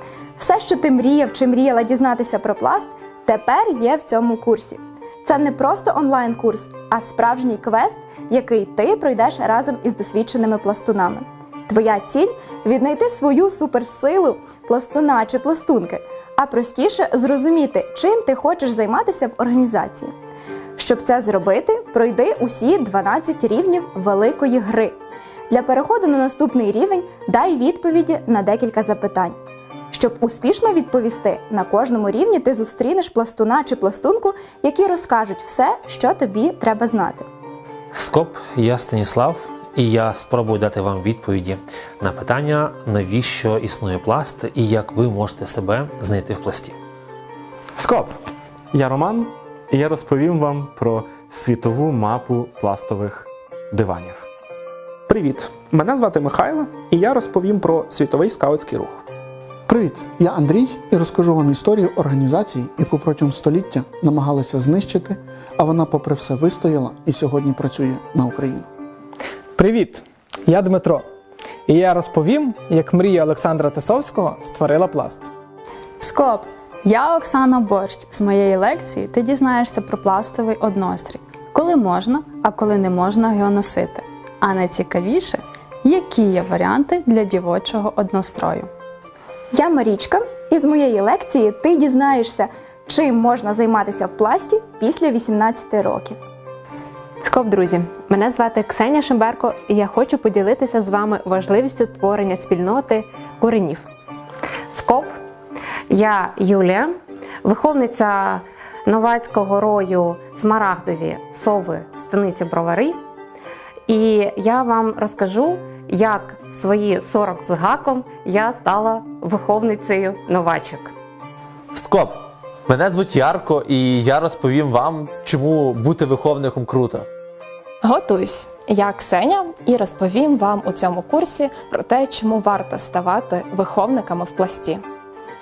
Все, що ти мріяв чи мріяла дізнатися про пласт, тепер є в цьому курсі. Це не просто онлайн-курс, а справжній квест, який ти пройдеш разом із досвідченими пластунами. Твоя ціль віднайти свою суперсилу пластуна чи пластунки, а простіше зрозуміти, чим ти хочеш займатися в організації. Щоб це зробити, пройди усі 12 рівнів великої гри. Для переходу на наступний рівень дай відповіді на декілька запитань. Щоб успішно відповісти, на кожному рівні ти зустрінеш пластуна чи пластунку, які розкажуть все, що тобі треба знати. Скоп, я Станіслав, і я спробую дати вам відповіді на питання, навіщо існує пласт і як ви можете себе знайти в пласті. Скоп! Я Роман, і я розповім вам про світову мапу пластових диванів. Привіт! Мене звати Михайло, і я розповім про світовий скаутський рух. Привіт, я Андрій і розкажу вам історію організації, яку протягом століття намагалися знищити, а вона, попри все, вистояла і сьогодні працює на Україну. Привіт! Я Дмитро. І я розповім, як мрія Олександра Тисовського створила пласт. Скоп! Я Оксана Борщ. З моєї лекції ти дізнаєшся про пластовий однострій, коли можна, а коли не можна його носити. А найцікавіше, які є варіанти для дівочого однострою. Я Марічка, і з моєї лекції ти дізнаєшся, чим можна займатися в пласті після 18 років. Скоп, друзі! Мене звати Ксенія Шимберко, і я хочу поділитися з вами важливістю творення спільноти куренів. Скоп. Я Юлія, виховниця новацького рою Смарагдові сови станиці Бровари. І я вам розкажу, як в свої 40 з гаком я стала виховницею новачок. Скоп! Мене звуть Ярко, і я розповім вам, чому бути виховником круто. Готуйсь! Я Ксеня і розповім вам у цьому курсі про те, чому варто ставати виховниками в пласті.